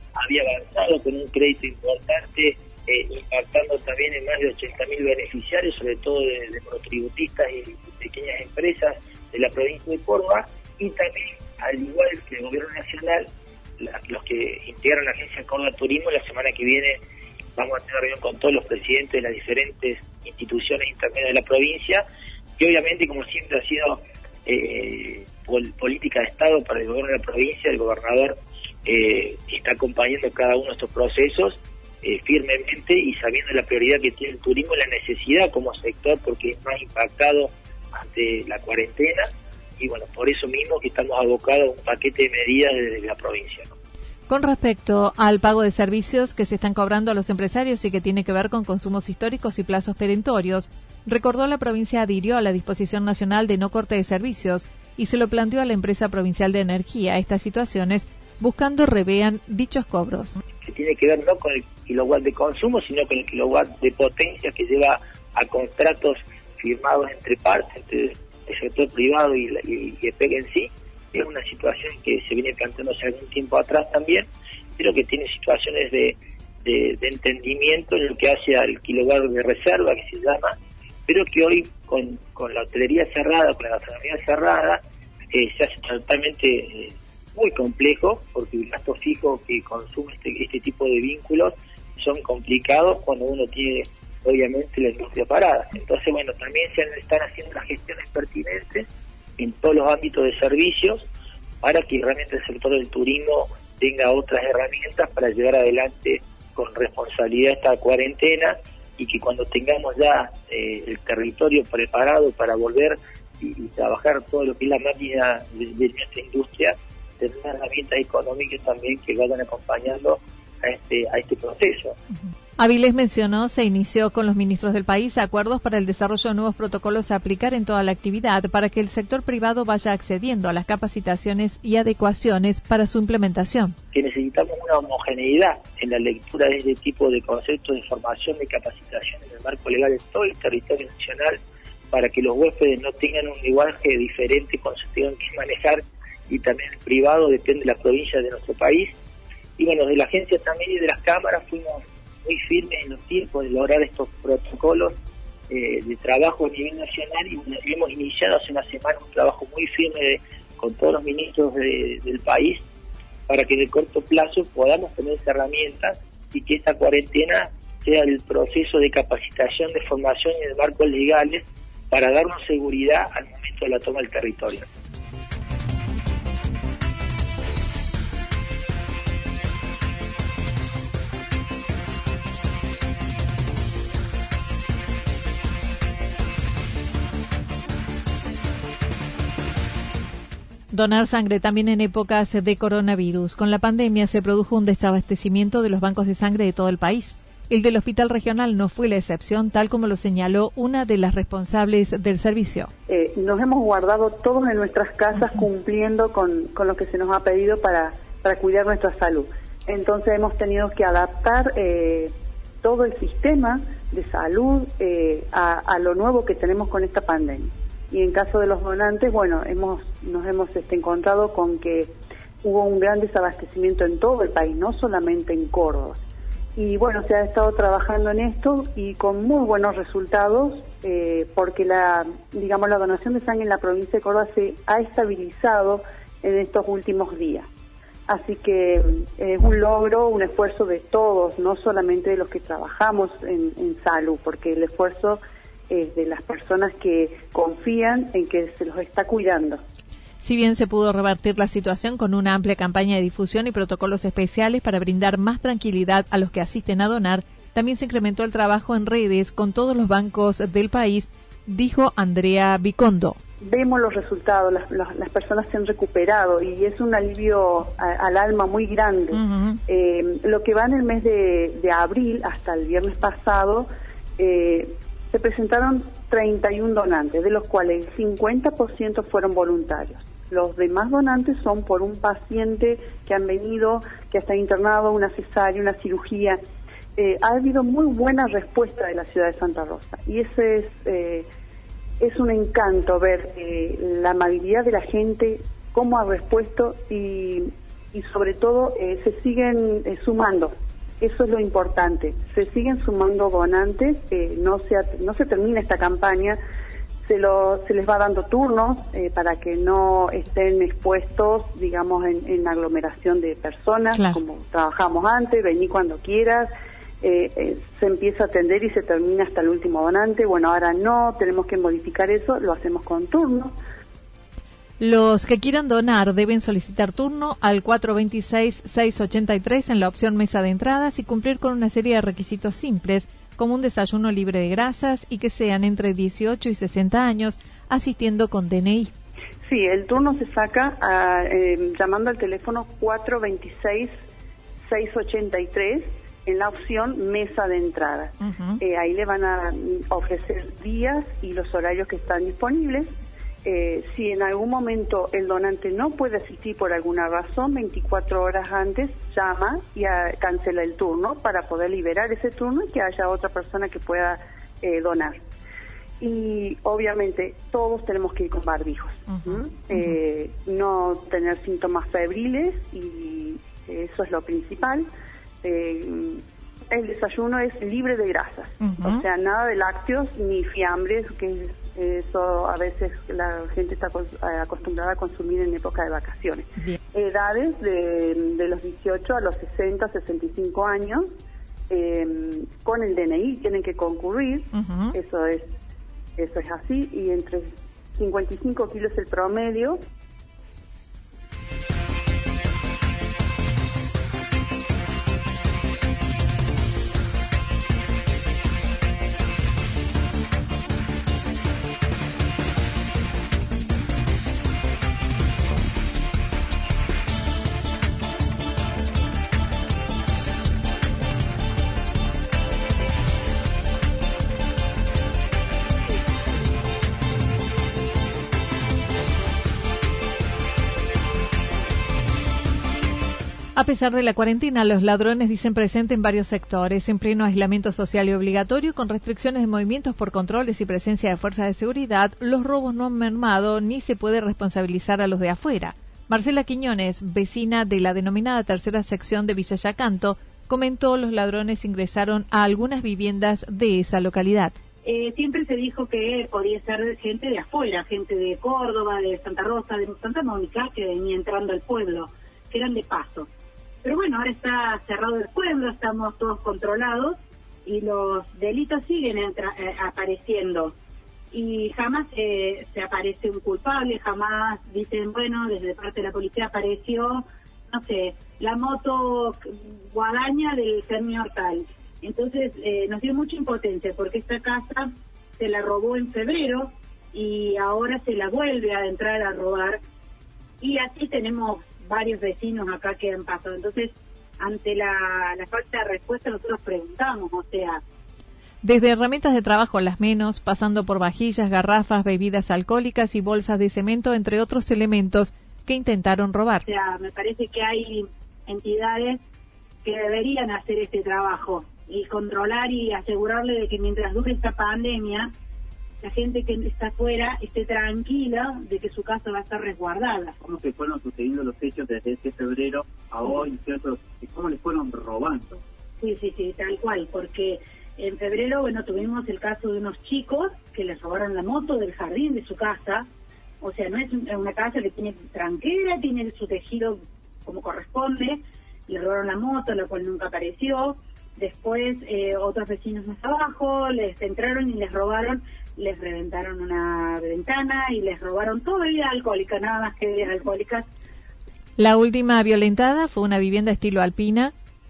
había avanzado con un crédito importante, eh, impactando también en más de 80.000 beneficiarios, sobre todo de, monotributistas y pequeñas empresas de la provincia de Córdoba, y también, al igual que el gobierno nacional, los que integran la agencia Córdoba Turismo, la semana que viene vamos a tener reunión con todos los presidentes de las diferentes instituciones intermedias de la provincia, que obviamente, como siempre ha sido eh, política de Estado para el gobierno de la provincia, el gobernador eh, está acompañando cada uno de estos procesos eh, firmemente y sabiendo la prioridad que tiene el turismo y la necesidad como sector porque es más impactado ante la cuarentena y bueno, por eso mismo que estamos abocados a un paquete de medidas desde la provincia. Con respecto al pago de servicios que se están cobrando a los empresarios y que tiene que ver con consumos históricos y plazos perentorios, recordó la provincia adhirió a la disposición nacional de no corte de servicios y se lo planteó a la empresa provincial de energía estas situaciones buscando revean dichos cobros. Que tiene que ver no con el kilowatt de consumo, sino con el kilowatt de potencia que lleva a contratos firmados entre partes, entre el sector privado y, la, y, EPEC en sí. Es una situación que se viene planteando algún tiempo atrás también, pero que tiene situaciones de, de, entendimiento en lo que hace al kilowatt de reserva, que se llama, pero que hoy con, con la hotelería cerrada, con la gastronomía cerrada, eh, se hace totalmente eh, muy complejo, porque el gasto fijo que consume este, este tipo de vínculos son complicados cuando uno tiene obviamente la industria parada. Entonces, bueno, también se están haciendo las gestiones pertinentes en todos los ámbitos de servicios para que realmente el sector del turismo tenga otras herramientas para llevar adelante con responsabilidad esta cuarentena y que cuando tengamos ya eh, el territorio preparado para volver y, trabajar todo lo que es la máquina de, nuestra industria, tener herramientas económicas también que vayan acompañando este, a este proceso. Avilés mencionó, se inició con los ministros del país acuerdos para el desarrollo de nuevos protocolos a aplicar en toda la actividad para que el sector privado vaya accediendo a las capacitaciones y adecuaciones para su implementación. Que necesitamos una homogeneidad en la lectura de este tipo de conceptos de formación y capacitación en el marco legal de todo el territorio nacional para que los huéspedes no tengan un lenguaje diferente cuando se tengan que manejar y también el privado depende de la provincia de nuestro país. Y bueno, de la agencia también y de las cámaras fuimos muy firmes en los tiempos de lograr estos protocolos eh, de trabajo a nivel nacional y, hemos iniciado hace una semana un trabajo muy firme con todos los ministros del país para que en el corto plazo podamos tener esa herramienta y que esta cuarentena sea el proceso de capacitación, de formación y de marcos legales para darnos seguridad al momento de la toma del territorio. Donar sangre también en épocas de coronavirus. Con la pandemia se produjo un desabastecimiento de los bancos de sangre de todo el país. El del Hospital Regional no fue la excepción, tal como lo señaló una de las responsables del servicio. Eh, nos hemos guardado todos en nuestras casas cumpliendo con, lo que se nos ha pedido para, para cuidar nuestra salud. Entonces hemos tenido que adaptar eh, todo el sistema de salud eh, a lo nuevo que tenemos con esta pandemia y en caso de los donantes, bueno, hemos, nos hemos este, encontrado con que hubo un gran desabastecimiento en todo el país, no solamente en Córdoba. Y bueno, se ha estado trabajando en esto y con muy buenos resultados, eh, porque la, digamos, la donación de sangre en la provincia de Córdoba se ha estabilizado en estos últimos días. Así que es un logro, un esfuerzo de todos, no solamente de los que trabajamos en, en salud, porque el esfuerzo es de las personas que confían en que se los está cuidando. Si bien se pudo revertir la situación con una amplia campaña de difusión y protocolos especiales para brindar más tranquilidad a los que asisten a donar, también se incrementó el trabajo en redes con todos los bancos del país, dijo Andrea Vicondo. Vemos los resultados, las, personas se han recuperado y es un alivio al alma muy grande. Eh, lo que va en el mes de, abril hasta el viernes pasado, eh, se presentaron 31 donantes, de los cuales el 50% fueron voluntarios. Los demás donantes son por un paciente que han venido, que está internado, una cesárea, una cirugía. Eh, ha habido muy buena respuesta de la ciudad de Santa Rosa y ese es, eh, es un encanto ver eh, la amabilidad de la gente, cómo ha respuesto y, y sobre todo se siguen sumando. Eso es lo importante. Se siguen sumando donantes, no, se, no se termina esta campaña se, lo, se les va dando turnos eh, para que no estén expuestos, digamos, en, aglomeración de personas, como trabajamos antes, vení cuando quieras, eh, eh, se empieza a atender y se termina hasta el último donante. Bueno, ahora no, tenemos que modificar eso, lo hacemos con turnos. Los que quieran donar deben solicitar turno al 426-683 en la opción mesa de entradas y cumplir con una serie de requisitos simples como un desayuno libre de grasas y que sean entre 18 y 60 años, asistiendo con DNI. Sí, el turno se saca ah, em, llamando al teléfono 426-683 en la opción mesa de entrada. Eh, ahí le van a ofrecer días y los horarios que están disponibles eh, si en algún momento el donante no puede asistir por alguna razón, 24 horas antes llama y cancela el turno para poder liberar ese turno y que haya otra persona que pueda eh, donar. Y obviamente todos tenemos que ir con barbijos, eh, no tener síntomas febriles y eso es lo principal. el desayuno es libre de grasas, o sea, nada de lácteos ni fiambres, que es eso a veces la gente está eh, acostumbrada a consumir en época de vacaciones. Edades de, los 18 a los 60, 65 años, em, con el DNI tienen que concurrir, eso es eso es así, y entre 55 kilos el promedio, pesar de la cuarentena, los ladrones dicen presente en varios sectores, en pleno aislamiento social y obligatorio, con restricciones de movimientos por controles y presencia de fuerzas de seguridad, los robos no han mermado ni se puede responsabilizar a los de afuera. Marcela Quiñones, vecina de la denominada tercera sección de Villa Yacanto, comentó los ladrones ingresaron a algunas viviendas de esa localidad. Eh, siempre se dijo que podía ser gente de afuera, gente de Córdoba, de Santa Rosa, de Santa Mónica, que venía entrando al pueblo, que eran de paso. Pero bueno, ahora está cerrado el pueblo, estamos todos controlados y los delitos siguen eh, apareciendo. Y jamás eh, se aparece un culpable, jamás dicen, bueno, desde parte de la policía apareció, no sé, la moto guadaña del señor tal. Entonces eh, nos dio mucha impotencia porque esta casa se la robó en febrero y ahora se la vuelve a entrar a robar. Y así tenemos varios vecinos acá que han pasado. Entonces, ante la, falta de respuesta, nosotros preguntamos, o sea... Desde herramientas de trabajo las menos, pasando por vajillas, garrafas, bebidas alcohólicas y bolsas de cemento, entre otros elementos que intentaron robar. O sea, me parece que hay entidades que deberían hacer este trabajo y controlar y asegurarle de que mientras dure esta pandemia, la gente que está afuera esté tranquila de que su casa va a estar resguardada. ¿Cómo se fueron sucediendo los hechos desde ese febrero a hoy, ¿cierto? ¿Cómo les fueron robando? Sí, sí, sí, tal cual, porque en febrero, bueno, tuvimos el caso de unos chicos que les robaron la moto del jardín de su casa. O sea, no es una casa que tiene tranquera, tiene su tejido como corresponde, le robaron la moto, la cual nunca apareció. Después eh, otros vecinos más abajo les entraron y les robaron, les reventaron una ventana y les robaron todo bebida alcohólica, nada más que bebidas alcohólicas. La última violentada fue una vivienda estilo alpina